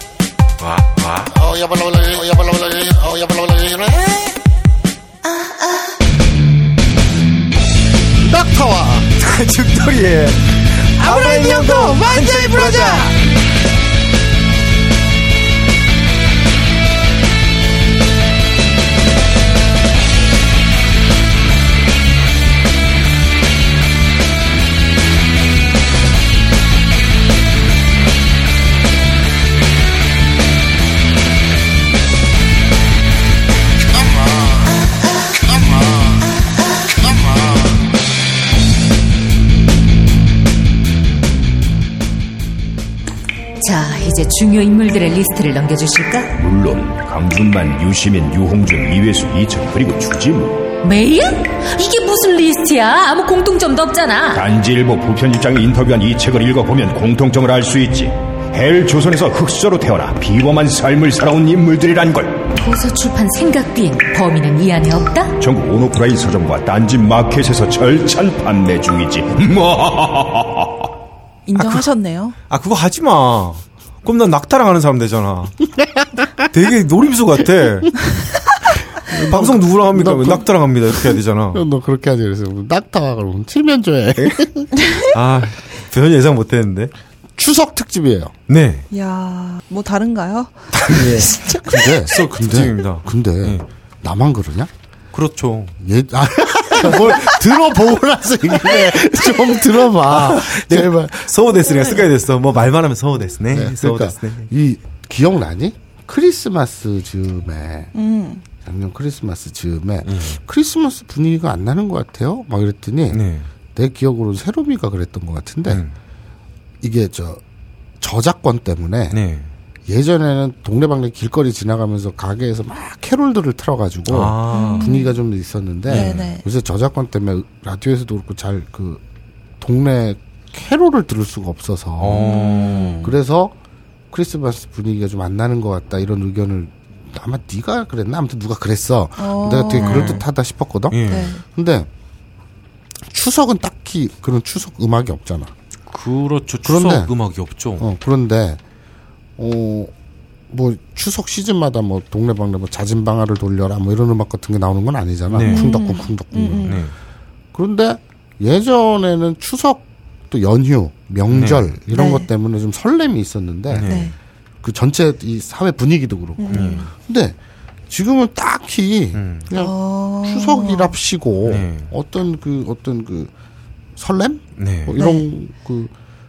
닥터와 죽돌이의 아무런 인형도 완전히 부러져 자, 이제 중요 인물들의 리스트를 넘겨주실까? 물론 강준만, 유시민, 유홍준, 이회수, 이철 그리고 주지무 메일? 이게 무슨 리스트야? 아무 공통점도 없잖아. 단지일보 부편집장이 인터뷰한 이 책을 읽어보면 공통점을 알 수 있지 헬 조선에서 흑서로 태어나 비범한 삶을 살아온 인물들이란 걸 도서 출판 생각비엔 범인은 이 안에 없다? 전국 온오프라인 서점과 단지 마켓에서 절찬 판매 중이지 인정하셨네요. 아 그거 하지 마 그럼 난 낙타랑 하는 사람 되잖아 되게 노림수 같아 방송 누구랑 합니까? 너 부- 낙타랑 합니다 이렇게 해야 되잖아 어, 너 그렇게 하지 그래서 뭐 낙타와 그럼 칠면조에 아 전혀 예상 못했는데 추석 특집이에요. 네 이야, 뭐 다른가요? 근데 특집입니다. 근데 나만 그러냐? 그렇죠 얘, 아, 뭘 들어보라서 이게 좀 들어봐. 제발. 서우데스네가 쓰게 됐어 뭐 말만 하면 서우데스네 네, 그러니까 서우데스네 이 기억나니? 크리스마스 즈음에 작년 크리스마스 즈음에 크리스마스 분위기가 안 나는 것 같아요. 막 이랬더니 네. 내 기억으로 새로미가 그랬던 것 같은데 이게 저 저작권 때문에 네. 예전에는 동네방네 길거리 지나가면서 가게에서 막 캐롤들을 틀어가지고 아. 분위기가 좀 있었는데 네네. 요새 저작권 때문에 라디오에서도 그렇고 잘 그 동네 캐롤을 들을 수가 없어서 어. 그래서 크리스마스 분위기가 좀 안 나는 것 같다 이런 의견을 아마 네가 그랬나 아무튼 누가 그랬어 어. 내가 되게 그럴 듯하다 싶었거든 네. 예. 네. 근데 추석은 딱히 그런 추석 음악이 없잖아 그렇죠. 그런데- 추석 음악이 없죠. 어, 그런데, 어, 뭐, 추석 시즌마다 뭐, 동네방네 뭐, 자진방아를 돌려라, 뭐, 이런 음악 같은 게 나오는 건 아니잖아. 네. 쿵덕쿵, 쿵덕쿵. 네. 그런데, 예전에는 추석, 또 연휴, 명절, 이런 네. 것 때문에 좀 설렘이 있었는데, 네. 그 전체 이 사회 분위기도 그렇고. 음. 근데, 지금은 딱히, 그냥 어. 추석이랍시고, 네. 어떤 그, 어떤 그, 설렘? 네. 뭐 이런 그,